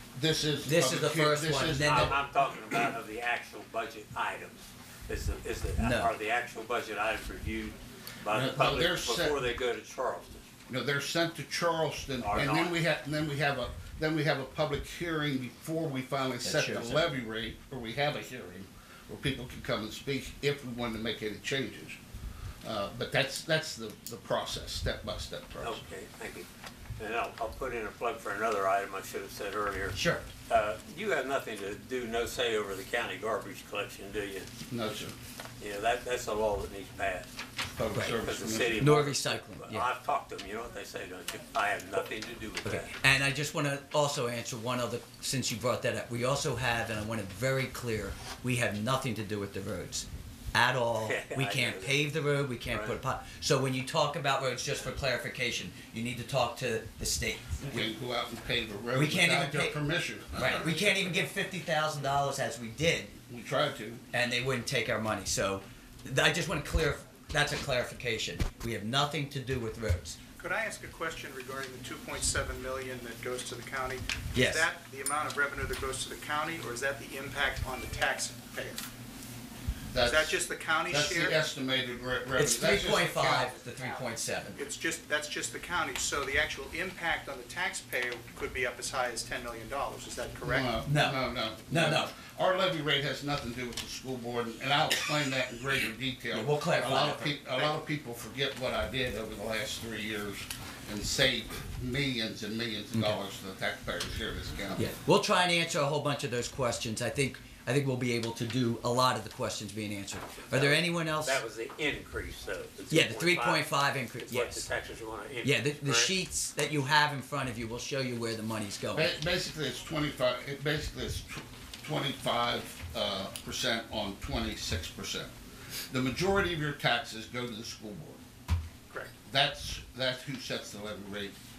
This is. This is the cure- first this one, is- then uh, the- I'm, I'm talking about of the actual budget items. Is the, is the, No. are the actual budget items reviewed by No, the no, public they're set. before they go to Charleston? No, they're sent to Charleston, Are and then not. we have, and then we have a, then we have a public hearing before we finally set the shows it. levy rate, or we have a hearing, where people can come and speak if we want to make any changes. Uh, but that's, that's the, the process, step by step Oh. process. Okay, thank you. And I'll, I'll put in a plug for another item I should have said earlier. Sure. Uh, you have nothing to do, no say over the county garbage collection, do you? No, sir, You know, that, that's a law that needs passed. public Right. service. Because the commission. city. Nor recycling, Well, yeah. I've talked to them, you know what they say, don't you? I have nothing to do with Okay, that. and I just want to also answer one other, since you brought that up, we also have, and I want it very clear, we have nothing to do with the roads at all. We I know can't that. pave the road, we can't put a Right. pot, so when you talk about roads, just for clarification, you need to talk to the state. We can go out and pave a road We can't without even their pay- permission. Right, we can't even give fifty thousand dollars as we did, We tried to. and they wouldn't take our money, so th- I just want to clear, that's a clarification. We have nothing to do with roads. Could I ask a question regarding the 2.7 million that goes to the county? Yes. Is that the amount of revenue that goes to the county, or is that the impact on the taxpayer? Is that just the county That's the share? estimated re- revenue. It's That's three just the point five count. to three point seven. It's just, that's just the county, so the actual impact on the taxpayer could be up as high as $10 million, is that correct? No. No, no. No, no. Our levy rate has nothing to do with the school board, and I'll explain that in greater detail. Yeah, we'll clarify A lot of that. people, a lot of people forget what I did over the last three years and saved millions and millions of dollars to the taxpayers here in this county. Yeah, we'll try and answer a whole bunch of those questions. I think I think we'll be able to do a lot of the questions being answered. Are there anyone else? That was the increase, though. yeah, the three point five It's increase. what the Yes. taxes want to increase. Yeah, the, the right? sheets that you have in front of you will show you where the money's going. Ba- Basically, it's twenty-five, it basically it's twenty-five, uh, percent on twenty-six percent. The majority of your taxes go to the school board. Correct. That's, that's who sets the levy rate,